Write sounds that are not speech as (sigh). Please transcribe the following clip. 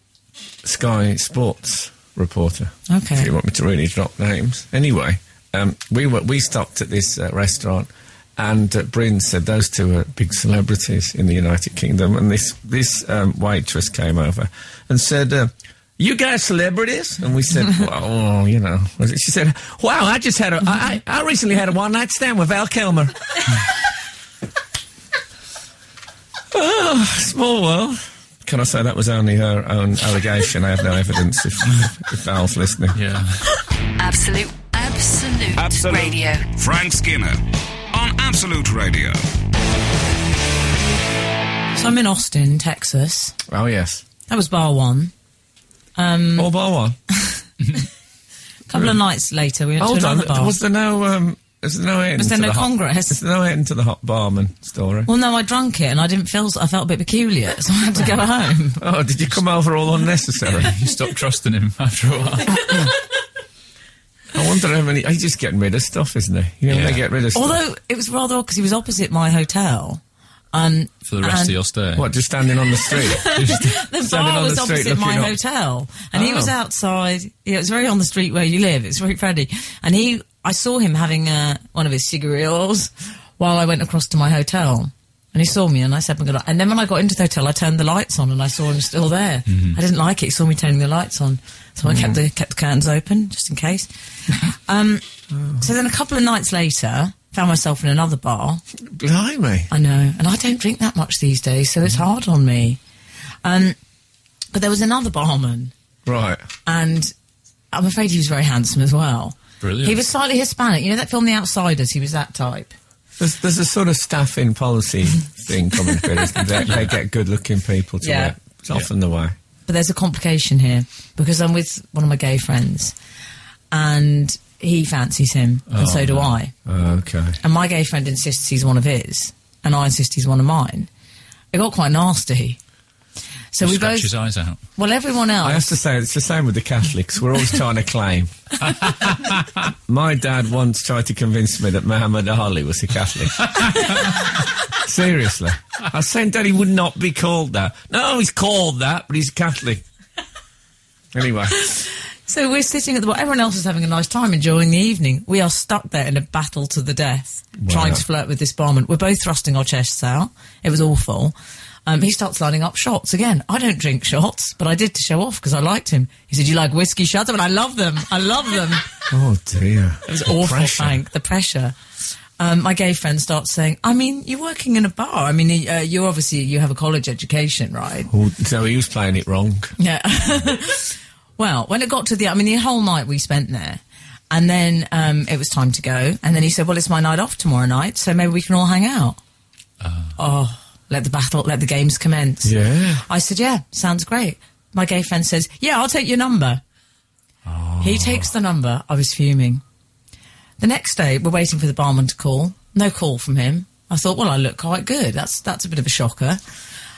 Sky Sports reporter. Okay. If you want me to really drop names. Anyway, um, we were, we stopped at this uh, restaurant, and uh, Bryn said those two are big celebrities in the United Kingdom, and this this um, waitress came over and said. Uh, you guys celebrities? And we said, well, oh, you know. She said, wow, I just had a, I, I I recently had a one night stand with Val Kilmer. Small world. Oh, Can I say that was only her own allegation? I have no evidence if, if Al's listening. Yeah. Absolute, absolute, Absolute. radio. Frank Skinner on Absolute Radio. So I'm in Austin, Texas. Oh, yes. That was bar one. All bar one. A couple of nights later, we went Hold to on. another bar. Was there no, um, is there no end Was there to no the hot- Congress? is there no end to the hot barman story? well, no, I drank it and I didn't feel. I felt a bit peculiar, (laughs) so I had to go home. Oh, did you come over all (laughs) unnecessary? You stopped trusting him after a while. I wonder how many. He's just getting rid of stuff, isn't he? You know, Yeah. they get rid of stuff. Although it was rather odd because he was opposite my hotel. Um, For the rest And- of your stay. what, just standing on the street? (laughs) Just the standing bar on was the street opposite my looking up. hotel, and he was Oh. outside. Yeah, it's very on the street where you live. It's very Freddy, and he. I saw him having uh, one of his cigarillos while I went across to my hotel, and he saw me, and I said, "Oh "My God!" And then when I got into the hotel, I turned the lights on, and I saw him still there. Mm-hmm. I didn't like it. He saw me turning the lights on, so I kept the kept the curtains open just in case. (laughs) (laughs) Um, So then a couple of nights later. Found myself in another bar. Blimey. I know, and I don't drink that much these days, so it's hard on me. Um, but there was another barman, Right. and I'm afraid he was very handsome as well. Brilliant. He was slightly Hispanic. You know that film, The Outsiders. He was that type. There's, there's a sort of staffing policy thing coming through. isn't there? They, they get good looking people to Yeah. work. It's often the way. But there's a complication here because I'm with one of my gay friends, and he fancies him, and so do I. Okay. And my gay friend insists he's one of his, and I insist he's one of mine. It got quite nasty. So we Scratch both. his eyes out. Well, everyone else. I have to say, it's the same with the Catholics. We're always trying to (laughs) claim. My dad once tried to convince me that Muhammad Ali was a (laughs) Catholic. Seriously. I was saying, Dad, he would not be called that. No, he's called that, but he's a Catholic. Anyway, So we're sitting at the bar. Everyone else is having a nice time, enjoying the evening. We are stuck there in a battle to the death, trying to flirt with this barman. We're both thrusting our chests out. It was awful. Um, he starts lining up shots again. I don't drink shots, but I did to show off because I liked him. He said, "You like whiskey? Shut up!" And I love them. I love them. oh dear. (laughs) It was awful, Frank. The pressure. Um, my gay friend starts saying, "I mean, you're working in a bar. I mean, uh, you obviously you have a college education, right?" Oh, so he was playing it wrong. Yeah. (laughs) well, when it got to the, I mean, the whole night we spent there. And then um, it was time to go. And then he said, Well, it's my night off tomorrow night, so maybe we can all hang out. oh, Let the battle, let the games commence. Yeah. I said, yeah, sounds great. My gay friend says, yeah, I'll take your number. He takes the number. I was fuming. The next day, we're waiting for the barman to call. No call from him. I thought, well, I look quite good. That's that's a bit of a shocker.